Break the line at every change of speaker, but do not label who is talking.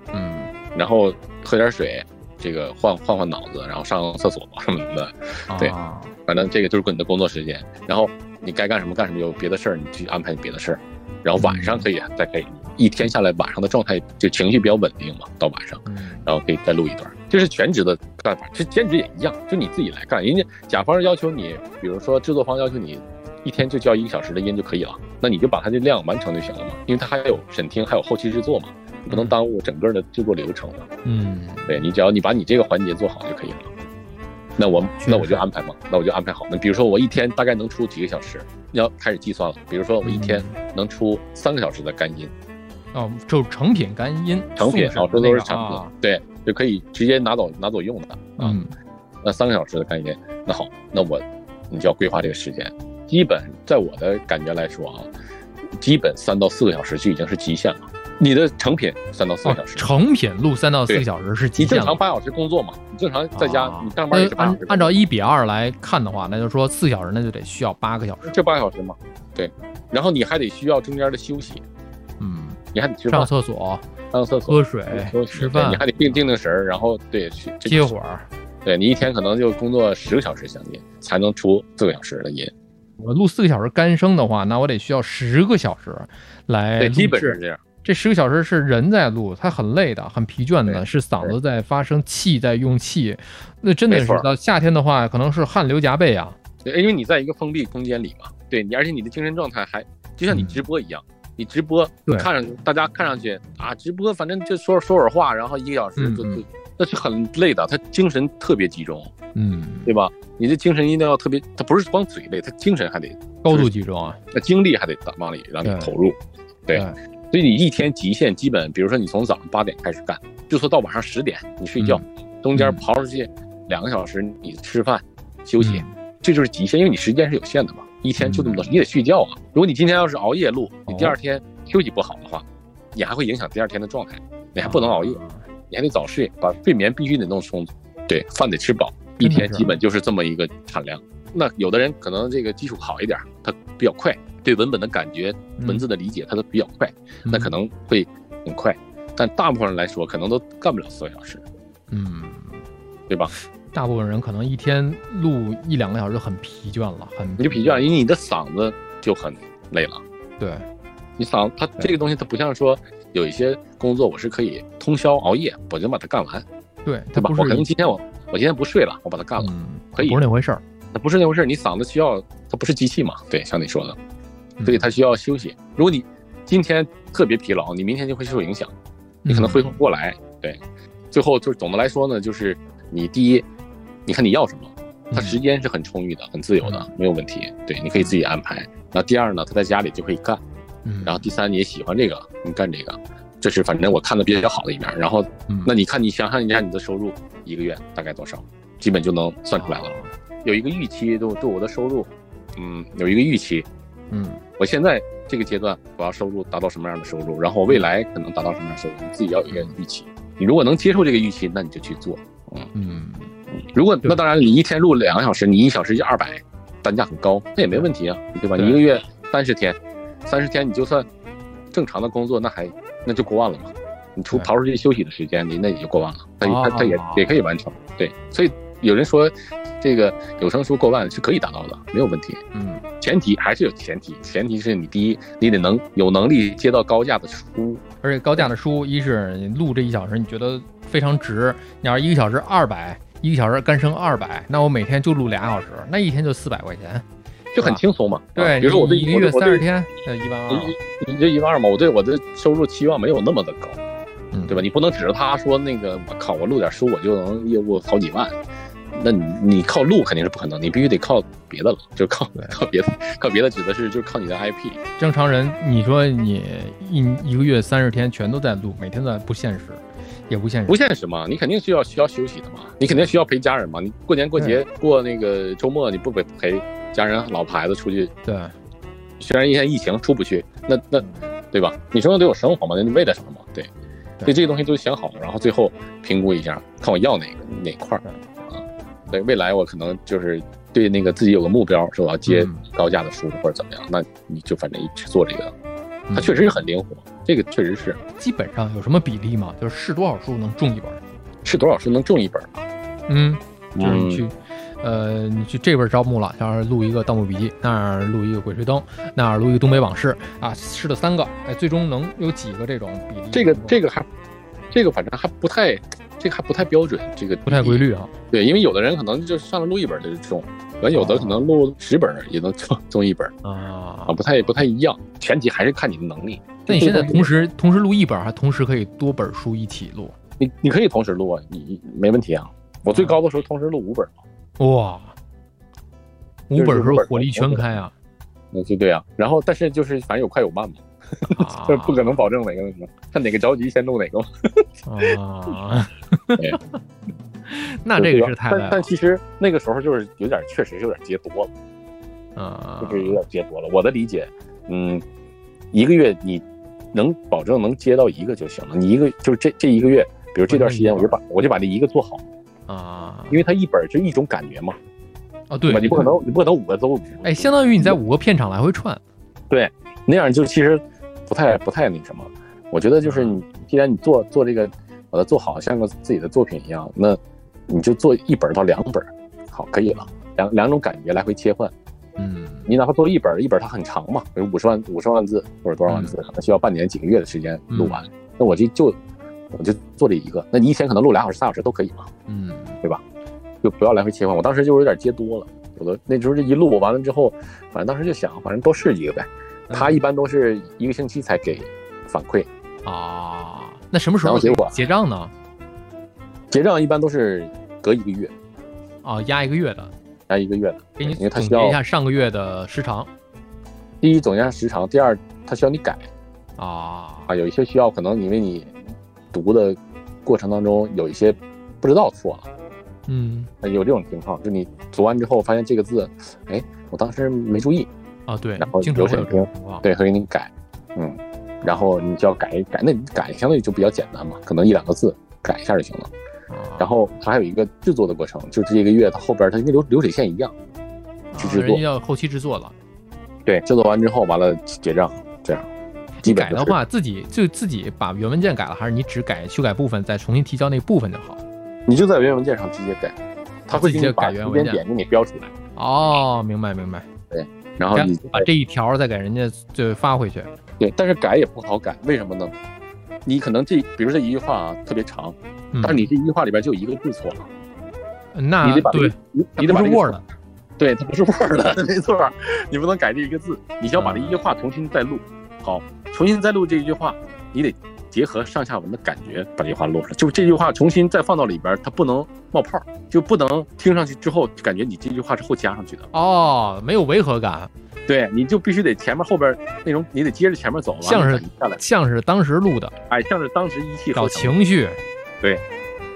嗯，
然后喝点水，这个换换换脑子，然后上厕所什么的。对
啊
反正这个就是你的工作时间，然后你该干什么干什么，有别的事儿你去安排别的事儿，然后晚上可以再可以一天下来，晚上的状态就情绪比较稳定嘛，到晚上，
嗯
然后可以再录一段，这是全职的干法，这兼职也一样，就你自己来干，人家甲方要求你，比如说制作方要求你一天就交一个小时的音就可以了，那你就把它的量完成就行了嘛，因为它还有审听，还有后期制作嘛，你不能耽误整个的制作流程嘛，
嗯，
对你只要你把你这个环节做好就可以了。那我
确实
那我就安排嘛，那我就安排好。那比如说我一天大概能出几个小时，你要开始计算了。比如说我一天
嗯
能出三个小时的干音，
哦，就成品干音，
成品
送
啊，这都
审的那
是
个
成品
啊，，
对，就可以直接拿走拿走用的啊。
嗯
那三个小时的干音，那好，那我你就要规划这个时间。基本在我的感觉来说啊，基本三到四个小时就已经是极限了。你的成品三到四
哦
个小，时，
成品录三到四个
对
小时是
你
极
正
限
常
了。
八小时工作嘛？你正常在家
啊
你上班
那
也
就是
八小时
按
工作。
按照一比二来看的话，那就说四小时，那就得需要八个小时。
就八小时嘛，对。然后你还得需要中间的休息，
嗯，
你还得吃
上
饭、
厕所、
上厕所、
喝水
休、息
吃
对
饭
你、还得定定定神儿，然后对去这
歇会儿，
对你一天可能就工作十个小时将近，才能出四个小时的音。
我录四个小时干声的话，那我得需要十个小时来
对，
录
基本
制
是这样。
这十个小时是人在录，他很累的，很疲倦的，
对
是嗓子在发声，气在用气。那真的
没
是
错
到夏天的话，可能是汗流浃背啊。
对，因为你在一个封闭空间里嘛，对你，而且你的精神状态还就像你
嗯
直播一样，你直播
对
看上去大家看上去啊，直播反正就说说会儿话，然后一个小时
嗯
就
嗯
就那是很累的，他精神特别集中，
嗯，
对吧？你的精神一定要特别，他不是光嘴累，他精神还得，
高度集中啊。
那精力还得往里让你
对
投入，对
对
所以你一天极限基本，比如说你从早上八点开始干，就说到晚上十点你睡觉，中间
嗯
刨出去两个小时你吃饭休息，
嗯
这就是极限，因为你时间是有限的嘛，一天就这么多，你得睡觉啊。如果你今天要是熬夜录，
哦
你第二天休息不好的话，你还会影响第二天的状态，你还不能熬夜，你还得早睡，把睡眠必须得弄充足，对，饭得吃饱，一
真嗯的是
天基本就是这么一个产量。那有的人可能这个基础好一点，他比较快，对文本的感觉、
嗯
文字的理解，他都比较快，那可能会很快。但大部分人来说，可能都干不了四个小时，
嗯，
对吧？
大部分人可能一天录一两个小时就很疲倦了，很
你就疲倦，因为你的嗓子就很累了。
对，
你嗓它
对
这个东西，它不像说有一些工作我是可以通宵熬夜，我就能把它干完，
对，
对
它
吧
不？是
我可能今天我我今天不睡了，我把它干了，
嗯，
可以
不是那回事儿。
那不是那回事儿。你嗓子需要，它不是机器嘛？对，像你说的，
嗯
所以它需要休息。如果你今天特别疲劳，你明天就会受影响，你可
嗯
能恢复不过来。对，最后就是总的来说呢，就是你第一，你看你要什么，它
嗯
时间是很充裕的，很自由的，没有问题。对，你可以自己安排。那第二呢，他在家里就可以干。
嗯，
然后第三你也喜欢这个，你干这个，这是反正我看的比较好的一面。然后
嗯
那你看，你想象一下你的收入一个月大概多少，基本就能算出来了。
啊
有一个预期对我对我的收入，嗯，有一个预期，
嗯
我现在这个阶段我要收入达到什么样的收入，然后我未来可能达到什么样的收入，你自己要有一个预期。你如果能接受这个预期，那你就去做。
嗯，
如果
对
那当然，你一天录两个小时，你一小时就二百，单价很高，那也没问题啊，对吧？
对
你一个月三十天，三十天你就算正常的工作，那还那就过万了嘛。你除
对
刨出去休息的时间，你那也就过万了，那也
哦
他他也也可以完成。对，所以有人说这个有声书过万是可以达到的，没有问题。
嗯
前提还是有前提，前提是你第一，你得能有能力接到高价的书，
而且高价的书，一是你录这一小时你觉得非常值，你要是一个小时二百，一个小时干升二百，那我每天就录俩小时，那一天就四百块钱。
就很
啊
轻松嘛。啊
对，
比如说我这
你一
我
个月
这
三十天，那一万二了。
一一你这一万二嘛，我对我的收入期望没有那么的高，
嗯
对吧？你不能指着他说那个，我靠，我录点书我就能业务好几万，那你你靠录肯定是不可能，你必须得靠别的了，就靠
对
靠别的，靠别的指的是就是靠你的 IP，
正常人，你说你一一个月三十天全都在录，每天都在不现实，也不现实。
不现实嘛，你肯定需要需要休息的嘛，你肯定需要陪家人嘛，你过年过节过那个周末你不陪陪家人老婆孩子出去，
对，
虽然现在疫情出不去，那那对吧？你生活得有生活嘛，那你为了什么嘛？对，
嗯对
所以这些东西都想好，然后最后评估一下，看我要哪个哪块儿
嗯
啊？对，未来我可能就是对那个自己有个目标，说我要接
嗯
高价的书或者怎么样，那你就反正一直做这个，它确
实
实是很灵活，这个确实是
基本上有什么比例嘛？就是试多少书能中一本。
是多少书能中一本儿吧？
嗯，就是你去，呃，你去这边招募了，要是录一个《盗墓笔记》，那儿录一个《鬼吹灯》，那儿录一个《东北往事》啊，试了三个，哎，最终能有几个这种比例？
这个这
个
个还这个反正还不太这个还不太标准，这个
不太规律啊。
对，因为有的人可能就上来录一本儿就中，完有
哦
的可能录十本儿也能中中一本儿。
啊
啊，，不太不太一样，前提还是看你的能力。
那你现在
这个东西
同时同时录一本，还同时可以多本书一起录，
你你可以同时录啊，你你没问题啊。我最高的时候同时录五本嘛，
哇，五
就是
本时
五
候
本
火力全开啊！
那就对啊。然后但是就是反正有快有慢嘛，
啊
这 不可能保证哪个什么，看哪个着急先录哪个嘛。
啊
对！
那这个是
太
太累
但
了
但其实那个时候就是有点，确实是有点接多了，
啊！
就是有点接多了。我的理解，嗯，一个月你能保证能接到一个就行了。你一个就是这这一个月，比如这段时间我就把我就把这一个做好，
啊
因为它一本就一种感觉嘛，
啊！对
吧？，你不可能你不可能五个都
哎，相当于你在五个片场来回串，
那样就其实不太不太那什么。我觉得就是
嗯
你，既然你做做这个，把它做好，像个自己的作品一样，那你就做一本到两本，好，可以了，两两种感觉来回切换，
嗯
你哪怕做一本，一本它很长嘛，比如五十万五十万字或者多少万字，
嗯
可能需要半年几个月的时间录完。那我这就我就做这一个，那你一天可能录俩小时、仨小时都可以嘛，
嗯
就不要来回切换。我当时就是有点接多了，有的那时候这一录完了之后，反正当时就想，反正多试几个呗。
嗯
他一般都是一个星期才给反馈，
啊，那什么时
然
候
后结果
结账呢？
结账一般都是隔一个月，
啊，压一个月的，
加一个月的。
给你
因为它
总
需
结一
要
下上个月的时长
第一总结一下时长，第二它需要你改
啊
啊，有一些需要可能因为你读的过程当中有一些不知道错啊了。
嗯
有这种情况，就你读完之后发现这个字，哎，我当时没注意，
啊，对
然，后
经常
有
会有
审
这种情况。
对，会给你改，嗯，然后你就要改一改，那你改相对就比较简单嘛，可能一两个字改一下就行了。
啊，
然后它还有一个制作的过程，就这一个月它后边它跟流流水线一样，去制
啊人
作
家要后期制作了。
对，制作完之后完了结账，这样。基
你
本
改
就
的
是
话，自己就自己把原文件改了，还是你只改修改部分，再重新提交那部分就好？
你就在原文件上直接改，它会
自己
给你
就
把
改原
时间
文件
点给你标出来，
哦，明白明白。
然后你
把这一条再给人家就发回去。
对，但是改也不好改，为什么呢？你可能这，比如这一句话啊特别长，
嗯
但是你这一句话里边就有一个字错了。
那
你得把这个
对，
你
它
你得
不
把
是
这个
Word
对，它不 是 Word 的，没错儿，你不能改这一个字，你需要把这一句话重新再录。好，重新再录这一句话，你得结合上下文的感觉把这句话录出来。就这句话重新再放到里边儿，它不能冒泡儿，就不能听上去之后就感觉你这句话是后加上去的。
哦，没有违和感，
对，你就必须得前面后边儿内容，你得接着前面走，完了
像是
再下来，
像是当时录的，
哎，像是当时一气
找
呵成。
情绪。